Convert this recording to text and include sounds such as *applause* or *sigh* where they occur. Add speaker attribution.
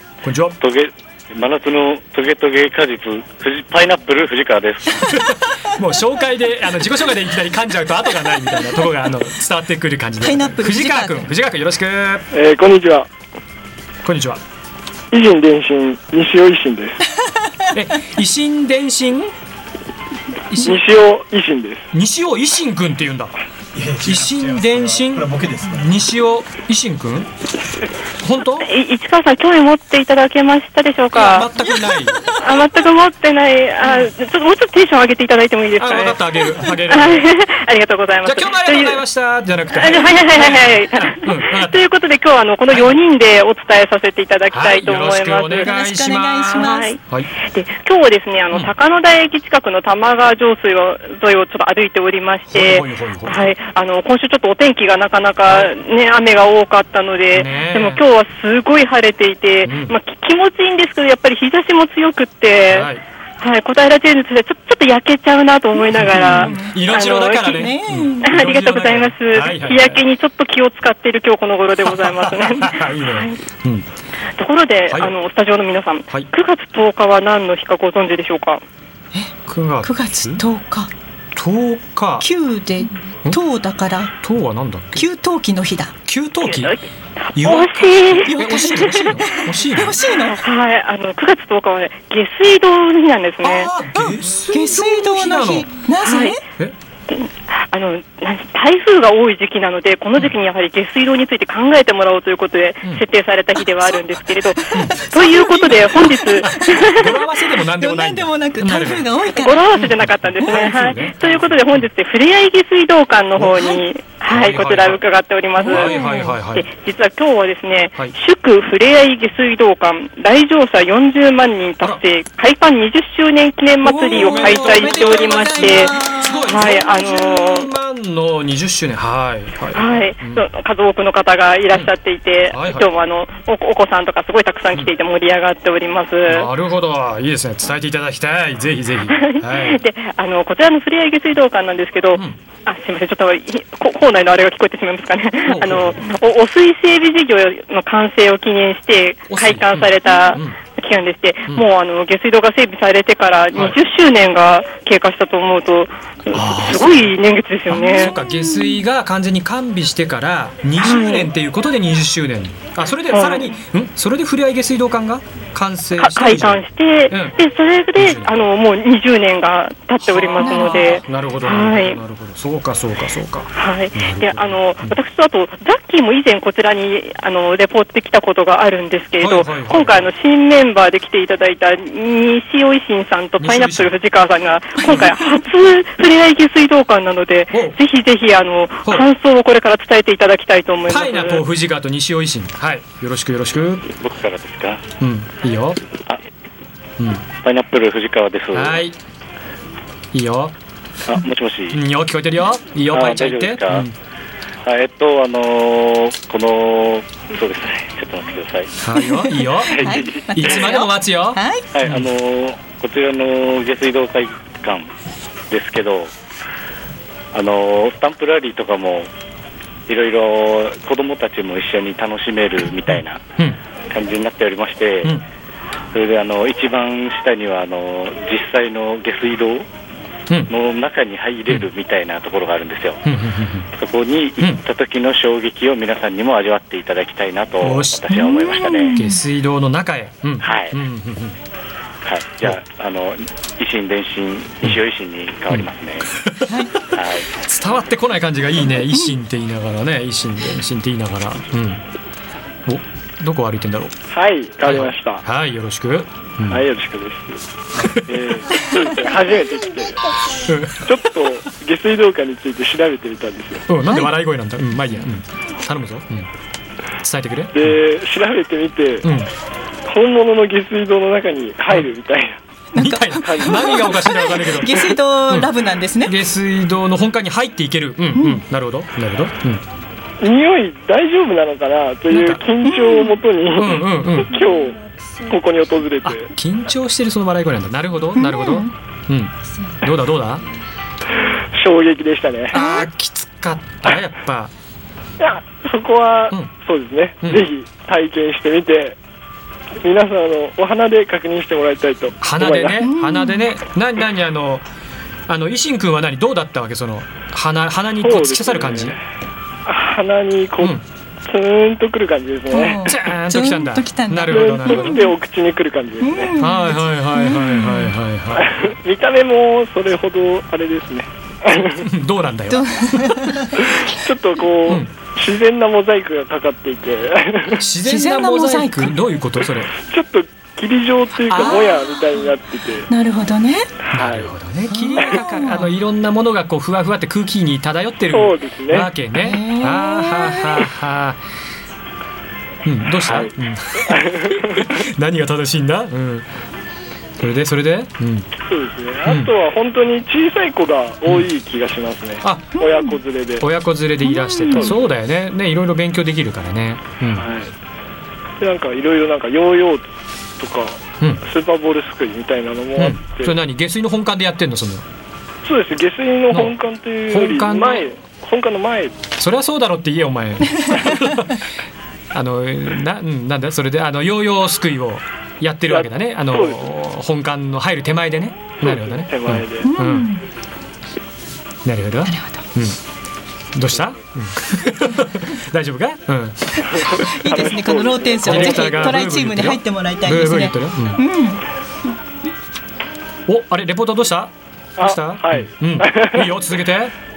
Speaker 1: こんにちは。
Speaker 2: トゲ、真夏のトゲトゲ果実、藤パイナップル藤川です。*laughs*
Speaker 1: もう紹介であの自己紹介でいきなり噛んじゃうと後がないみたいなところがあの伝わってくる感じで
Speaker 3: パイナップル
Speaker 1: 藤川
Speaker 3: 君
Speaker 1: 君藤川君よろしく
Speaker 4: えー、こんにちは。
Speaker 1: こんにちは
Speaker 4: 維新伝心西尾維新です。*laughs*
Speaker 1: え維新伝心？
Speaker 4: 西尾維新です。
Speaker 1: 西尾維新君って言うんだ維新伝心西尾維新君本当
Speaker 5: 市川さん、興味持っていただけましたでしょうか
Speaker 1: 全くない
Speaker 5: あ全く持ってないあちょっともうちょっとテンション上げていただいてもいいですかね
Speaker 1: 分かったあげるあげる
Speaker 5: ありがとうございます。
Speaker 1: じゃ今日もありがとうございましたじゃなくて
Speaker 5: というあはいはいはいはい
Speaker 1: うんわかった
Speaker 5: はい。ということで今日はあのこの4人でお伝えさせていただきたいと思います。
Speaker 1: はいよろしくお願いします
Speaker 5: はいで今日はですねあの、
Speaker 1: うん
Speaker 5: 高野田駅近くの玉川上水を沿いをちょっと歩いておりまして、
Speaker 1: ほいほいほいほい
Speaker 5: はいあの今週ちょっとお天気がなかなかね雨が多かったので、でも今日はすごい晴れていて、
Speaker 1: うん。
Speaker 5: まあき気持ちいいんですけどやっぱり日差しも強くって。
Speaker 1: はい。
Speaker 5: はい、小平ジェーンズでちょちょっと焼けちゃうなと思いながら、
Speaker 1: 色白だからね。*laughs*
Speaker 5: ありがとうございます。
Speaker 1: はいはいはい。
Speaker 5: 日焼けにちょっと気を使っている今日この頃でございます。*laughs* ね。
Speaker 1: い。いねうん。
Speaker 5: ところで、
Speaker 1: はい。
Speaker 5: あのスタジオの皆さん、
Speaker 1: はい。
Speaker 5: 9月10日は何の日かご存知でしょうか
Speaker 1: ？9月
Speaker 3: ？9月10日
Speaker 1: 10日。
Speaker 3: 9で10だから。
Speaker 1: 10はなんだっけ？
Speaker 3: 給湯器の日だ。
Speaker 1: 給湯器
Speaker 5: 惜しい。
Speaker 1: え惜しい。の惜しいの？惜しいの？
Speaker 3: 欲しいの？
Speaker 5: はい、あの9月10日はね、下水道の日なんですね。
Speaker 1: 下
Speaker 3: 下水道の日。なぜ、
Speaker 5: はい。
Speaker 1: え？
Speaker 5: あの台風が多い時期なので、この時期にやはり下水道について考えてもらおうということで
Speaker 1: うん。
Speaker 5: 設定された日ではあるんですけれど、*laughs* ということで、本日、*laughs*
Speaker 1: 語呂合わせでも何でもないん
Speaker 3: でもなく台風が多いか
Speaker 5: 語呂
Speaker 3: ら
Speaker 5: 合わせじゃなかったんですね。
Speaker 1: うん。
Speaker 5: はい。ということで、本日でふれあい下水道館の方に、
Speaker 1: は
Speaker 5: はいい、こちら伺っております。
Speaker 1: はいはいはいはい。
Speaker 5: で実は今日はですね、
Speaker 1: はい。
Speaker 5: 祝ふれあい下水道館来場者40万人達成開館20周年記念祭りを開催しておりまして、
Speaker 1: すごい
Speaker 5: はいあのー
Speaker 1: 40万の20周年。はいはい。
Speaker 5: はい、
Speaker 1: うん。
Speaker 5: 数多くの方がいらっしゃっていて、
Speaker 1: うんはいはい。
Speaker 5: 今日もあのおお子さんとかすごいたくさん来ていて盛り上がっております。
Speaker 1: なるほど。いいですね。伝えていただきたい。ぜひぜひ。*laughs* はい。
Speaker 5: であのこちらのふれあい下水道館なんですけど、
Speaker 1: ん。
Speaker 5: あすみません、ちょっといこ校内のあれが聞こえてしまいますかね。*laughs* あのお汚水整備事業の完成を記念して開館された
Speaker 1: うんうん
Speaker 5: 期間でして、
Speaker 1: うん。
Speaker 5: もうあの下水道が整備されてから20周年が経過したと思うと、
Speaker 1: あー
Speaker 5: すごい年月ですよ
Speaker 1: あ
Speaker 5: ね。
Speaker 1: そう。か。下水が完全に完備してから20年っていうことで20周年。あそれで
Speaker 5: はい。
Speaker 1: さらにん？それでふれあい下水道管が完成し
Speaker 5: 開館して、
Speaker 1: うん。
Speaker 5: でそれで
Speaker 1: 20
Speaker 5: あのもう20年が経っておりますので。
Speaker 1: なるほど
Speaker 5: はい。
Speaker 1: なるほど。そうかそうかそうか。
Speaker 5: はい。であの私とあと、ザッキーも以前、こちらにあのレポートで来たことがあるんですけれど、
Speaker 1: はいはいはい。
Speaker 5: 今回あの、新メンバーで来ていただいた西尾維新さんとパイナップル藤川さんが、今回、初ふれあい下水道館なので、
Speaker 1: お
Speaker 5: ぜひぜひあの感想をこれから伝えていただきたいと思います。
Speaker 1: パイナと藤川と西尾維新。はい。よろしくよろしく。
Speaker 2: 僕からですか？
Speaker 1: うん。いいよ。
Speaker 2: あ。
Speaker 1: うん。
Speaker 2: パイナップル藤川です。
Speaker 1: はい。いいよ。
Speaker 2: あ、もしもし。
Speaker 1: うん。よ聞こえてるよ。いいよ
Speaker 2: あ
Speaker 1: パイちゃん言って。
Speaker 2: 大丈夫ですあえっと、あのーこの、そうですね、ちょっと待ってください。
Speaker 1: はいよいいよ。
Speaker 3: はい。
Speaker 1: い。つまでも待つよ。
Speaker 3: はい。
Speaker 2: はい、あのーこちらの下水道会館ですけど、あのースタンプラリーとかも、いろいろ子供たちも一緒に楽しめるみたいな
Speaker 1: うん。
Speaker 2: 感じになっておりまして、
Speaker 1: うん。
Speaker 2: それであの一番下にはあの実際の下水道
Speaker 1: うん
Speaker 2: の中に入れるみたいなところがあるん。ですよ。そこに行った時の衝撃を皆さん。にも味わっていただきたいなと私は思いましたね。
Speaker 1: 下水道の中へ、
Speaker 2: はいはい、じゃあ、あの維新伝心西尾維新に変わりますね。はい、
Speaker 1: 伝わってこない感じがいいね維新って言いながらね維新で維新って言いながらうん。おどこ歩いてんだろう？
Speaker 4: はい、変わりました。は
Speaker 1: はいよろしく、うん。
Speaker 4: い、よろしくです。えー、*laughs* 初めて来て、ちょっと下水道管について調べてみたんですよ。
Speaker 1: うん、なんで笑い声なんだ、うんまあいいや、うん、頼むぞ、うん、伝えてくれ。
Speaker 4: で、調べてみて、
Speaker 1: うん。
Speaker 4: 本物の下水道の中に入るみたいな。
Speaker 1: みたいな。何がおかしいんだか分かんないけど。
Speaker 3: 下水道ラブなんですね、
Speaker 1: 下水道の本館に入っていける。うんうん。なるほど。なるほど
Speaker 4: 匂い大丈夫なのかな？という緊張をもとに、
Speaker 1: うんうんうん。う *laughs* ん
Speaker 4: 今日ここに訪れて。
Speaker 1: あ緊張してるその笑い声なんだ。なるほどなるほど。うん。どうだどうだ？
Speaker 4: 衝撃でしたね。
Speaker 1: あーきつかったやっぱ。
Speaker 4: いやそこは、
Speaker 1: うん。
Speaker 4: そうですね、
Speaker 1: うん。
Speaker 4: ぜひ体験してみて皆さんあのお花で確認してもらいたいと思います。
Speaker 1: 鼻でね鼻でね。何何あのあの維新君は何？どうだったわけ？その鼻鼻にこう突き刺さる感じ、
Speaker 4: ね鼻にこう、
Speaker 1: うん
Speaker 4: ツーンとくる感じですね。
Speaker 3: うん。
Speaker 1: ジャーンときたんだ。
Speaker 3: んだ。
Speaker 1: なる
Speaker 4: ツ
Speaker 1: ほどなるほど。
Speaker 4: ーンときてお口にくる感じですね、
Speaker 1: はいはいはいはいはいはい
Speaker 4: 見た目もそれほどあれですね。
Speaker 1: はいどうなんだよ。
Speaker 4: ちょっとこう、
Speaker 1: うん。
Speaker 4: 自然なモザイクがかかっていて。
Speaker 1: 自然なモザイク？
Speaker 3: 自然なモザイク？
Speaker 1: どういうことそれ？
Speaker 4: ちょっと霧状っていうかもやみたいになってて。
Speaker 3: なるほどね。
Speaker 1: なるほどね。霧がか。か。るあのいろんなものがこうふわふわって空気に漂ってる
Speaker 4: そうですね。
Speaker 1: わけね。
Speaker 3: へー。
Speaker 1: あーはははうんどうした、
Speaker 4: はい。
Speaker 1: うん。*laughs* 何が正しいんだ？うん。それで？それで？うん。
Speaker 4: そうですね。あとは本当に小さい子が多い気がしますね、
Speaker 1: あ
Speaker 4: 親子連れで、
Speaker 1: 親子連れでいらして
Speaker 3: うん。
Speaker 1: とそうだよね。ねいろいろ勉強できるからね。うん。
Speaker 4: はい、でなんかいろいろなんかヨーヨーとか
Speaker 1: うん。
Speaker 4: スーパーボールすくいみたいなのもあっ
Speaker 1: うん。
Speaker 4: て、
Speaker 1: それ何？下水の本館でやってんの？その。
Speaker 4: そうです下水の本館というより
Speaker 1: 本館の？
Speaker 4: 前本館の前。
Speaker 1: そりゃそうだろって言えよお前。*laughs* あのなうんなんだ？それであのヨーヨーすくいをやってるわけだね。あの
Speaker 4: そうです。
Speaker 1: 本館の入る手前でね。なるほどね。
Speaker 4: 手前で、
Speaker 1: うん。うん。なるほど。
Speaker 3: なるほど。
Speaker 1: うんどうした、うん。大丈夫か、うん、*laughs*
Speaker 3: いいですねこのローテンション。ぜひトライチームに入ってもらいたいですね。
Speaker 1: おあれレポーターどうした？どうした？
Speaker 4: あはい。
Speaker 1: うん、いいよ続けて。